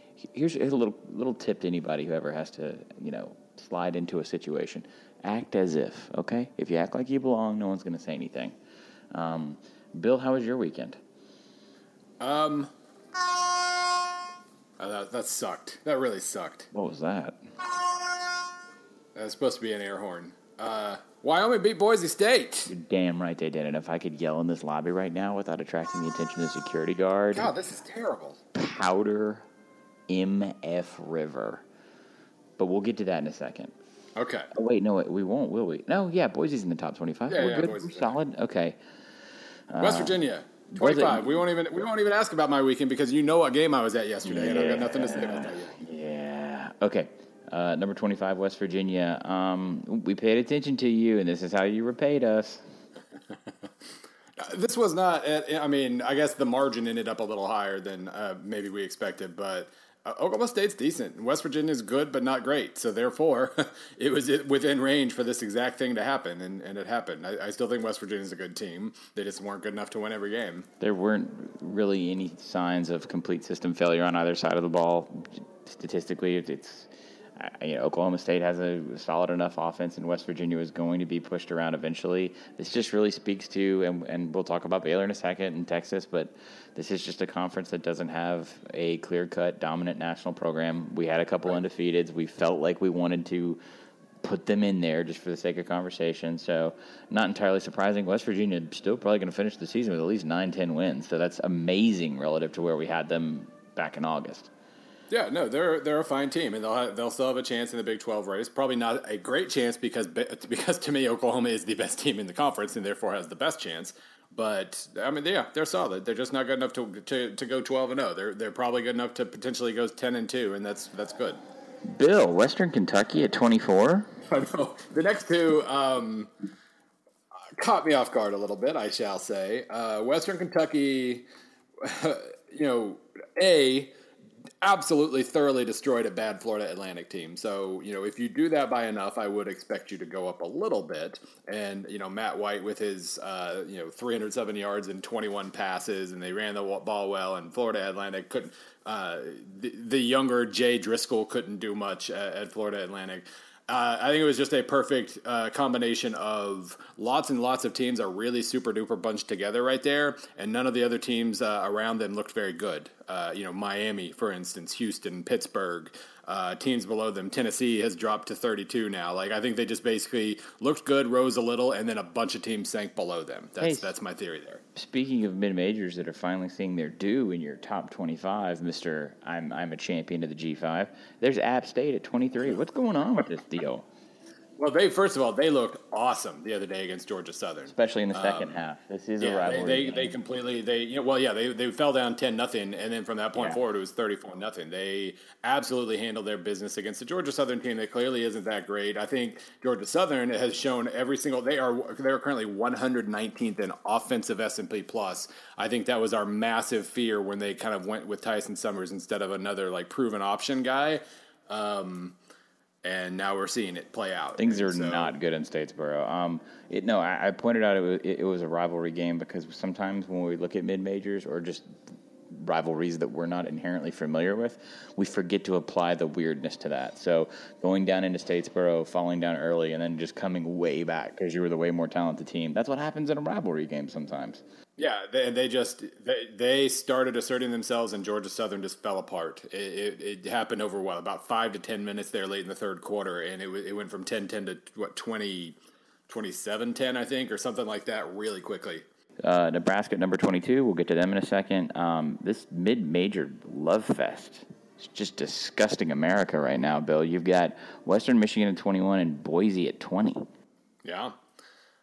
Here's, here's a little little tip to anybody who ever has to you know slide into a situation. Act as if. Okay. If you act like you belong, no one's going to say anything. Um, Bill, how was your weekend? Um, oh, that, that sucked. That really sucked. What was that? That's supposed to be an air horn. Uh, Wyoming beat Boise State. You're damn right they did. And if I could yell in this lobby right now without attracting the attention of the security guard, God, this is terrible. Powder MF River. But we'll get to that in a second. Okay. Oh, wait, no, we won't, will we? No, yeah, Boise's in the top 25. Yeah, We're yeah, good. Boise's We're solid. Okay. West Virginia, Uh, twenty-five. We won't even we won't even ask about my weekend because you know what game I was at yesterday, and I've got nothing to say about that yet. Yeah. Okay. Uh, number 25, West Virginia. Um, we paid attention to you, and this is how you repaid us. This was not. I mean, I guess the margin ended up a little higher than uh, maybe we expected, but uh, Oklahoma State's decent. West Virginia is good, but not great. So therefore, it was within range for this exact thing to happen, and, and it happened. I, I still think West Virginia's a good team. They just weren't good enough to win every game. There weren't really any signs of complete system failure on either side of the ball. Statistically, it's you know Oklahoma State has a solid enough offense, and West Virginia is going to be pushed around eventually. This just really speaks to, and, and we'll talk about Baylor in a second and Texas, but this is just a conference that doesn't have a clear cut dominant national program. We had a couple undefeateds. We felt like we wanted to put them in there just for the sake of conversation. So, not entirely surprising. West Virginia still probably going to finish the season with at least 9, 10 wins. So, that's amazing relative to where we had them back in August. Yeah, no, they're they're a fine team, and they'll have, they'll still have a chance in the Big Twelve race. Probably not a great chance because because to me Oklahoma is the best team in the conference and therefore has the best chance. But I mean, yeah, they're solid. They're just not good enough to to, to go twelve and zero. They're they're probably good enough to potentially go ten and two, and that's that's good. Bill, Western Kentucky at 24. I know the next two um, caught me off guard a little bit. I shall say, uh, Western Kentucky, you know, a absolutely thoroughly destroyed a bad Florida Atlantic team. So, you know, if you do that by enough, I would expect you to go up a little bit. And, you know, Mike White with his, uh, you know, 307 yards and 21 passes, and they ran the ball well, and Florida Atlantic couldn't, uh, the, the younger Jay Driskel couldn't do much at, at Florida Atlantic. Uh, I think it was just a perfect uh, combination of lots and lots of teams are really super duper bunched together right there, and none of the other teams uh, around them looked very good. Uh, you know, Miami, for instance, Houston, Pittsburgh, uh, teams below them. Tennessee has dropped to 32 now. Like I think they just basically looked good, rose a little, and then a bunch of teams sank below them. That's Hey. that's my theory there. Speaking of mid majors that are finally seeing their due in your top 25, Mr. I'm, I'm a champion of the G5, there's App State at 23. What's going on with this deal? Well, they first of all they looked awesome the other day against Georgia Southern. Especially in the second half. This is a Um, Yeah, they, rivalry. they, game. they completely they you know well yeah they, they fell down ten nothing and then from that point Yeah. forward it was thirty four nothing. They absolutely handled their business against the Georgia Southern team that clearly isn't that great. I think Georgia Southern has shown every single they are they are currently one hundred nineteenth in offensive S and P plus. I think that was our massive fear when they kind of went with Tyson Summers instead of another like proven option guy. Um, and now we're seeing it play out. Things are So- not good in Statesboro. Um, it, no, I, I pointed out it was, it, it was a rivalry game because sometimes when we look at mid majors or just rivalries that we're not inherently familiar with, we forget to apply the weirdness to that. So going down into Statesboro, falling down early, and then just coming way back because you were the way more talented team. That's what happens in a rivalry game sometimes. Yeah, they, they just they, they started asserting themselves, and Georgia Southern just fell apart. It, it, it happened over what about five to ten minutes there late in the third quarter, and it, it went from 10-10 to what 20, 27-10, I think, or something like that, really quickly. Uh, Nebraska at number 22. We'll get to them in a second. Um, this mid major love fest. It's just disgusting America right now, Bill. You've got Western Michigan at 21 and Boise at 20. Yeah,